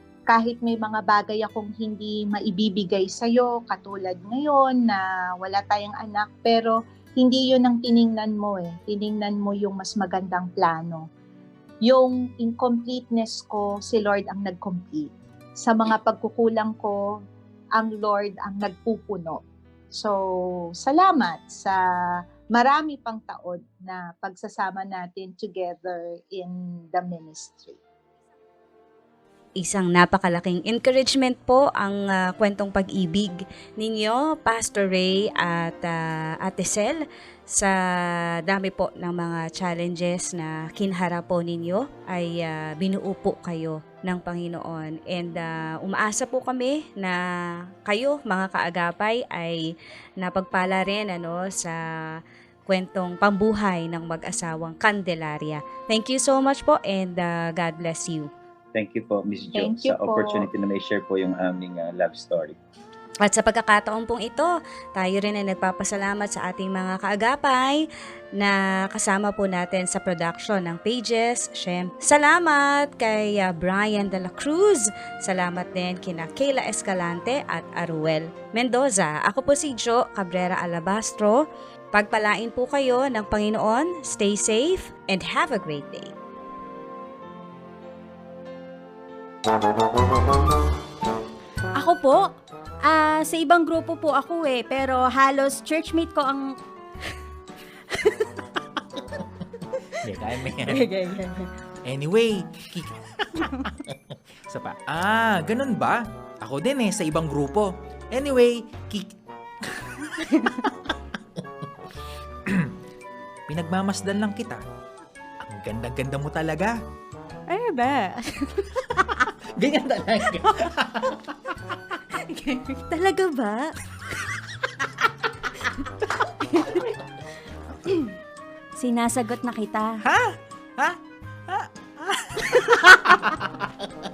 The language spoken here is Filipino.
Kahit may mga bagay akong hindi maibibigay sa'yo, katulad ngayon na wala tayong anak, pero hindi yun ang tiningnan mo eh. Tiningnan mo yung mas magandang plano. Yung incompleteness ko, si Lord ang nag-complete. Sa mga pagkukulang ko, ang Lord ang nagpupuno. So, salamat sa marami pang taon na pagsasama natin together in the ministry. Isang napakalaking encouragement po ang ah, kwentong pag-ibig ninyo, Pastor Ray at ah, Ate Sel, sa dami po ng mga challenges na kinharap po ninyo ay ah, binuo po kayo ng Panginoon. And ah, umaasa po kami na kayo, mga kaagapay, ay napagpala rin ano, sa kwentong pambuhay ng mag-asawang Candelaria. Thank you so much po and ah, God bless you. Thank you po, Miss Jo, sa po. opportunity na may share po yung aming uh, love story. At sa pagkakataon pong ito, tayo rin ay nagpapasalamat sa ating mga kaagapay na kasama po natin sa production ng pages. Siyem, salamat kay uh, Brian de la Cruz. Salamat din kina Kayla Escalante at Aruel Mendoza. Ako po si Jo Cabrera Alabastro. Pagpalain po kayo ng Panginoon. Stay safe and have a great day. Ako po, ah sa ibang grupo po ako eh, pero halos churchmate ko ang... Hindi, kaya mo yan. Anyway, kik... Isa pa. Ah, ganun ba? Ako din eh, sa ibang grupo. Anyway, kik... Pinagmamasdan lang kita. Ang ganda-ganda mo talaga. Ano ba? Ganyan talaga. Talaga ba? Sinasagot na kita. ha? Ha? Ha?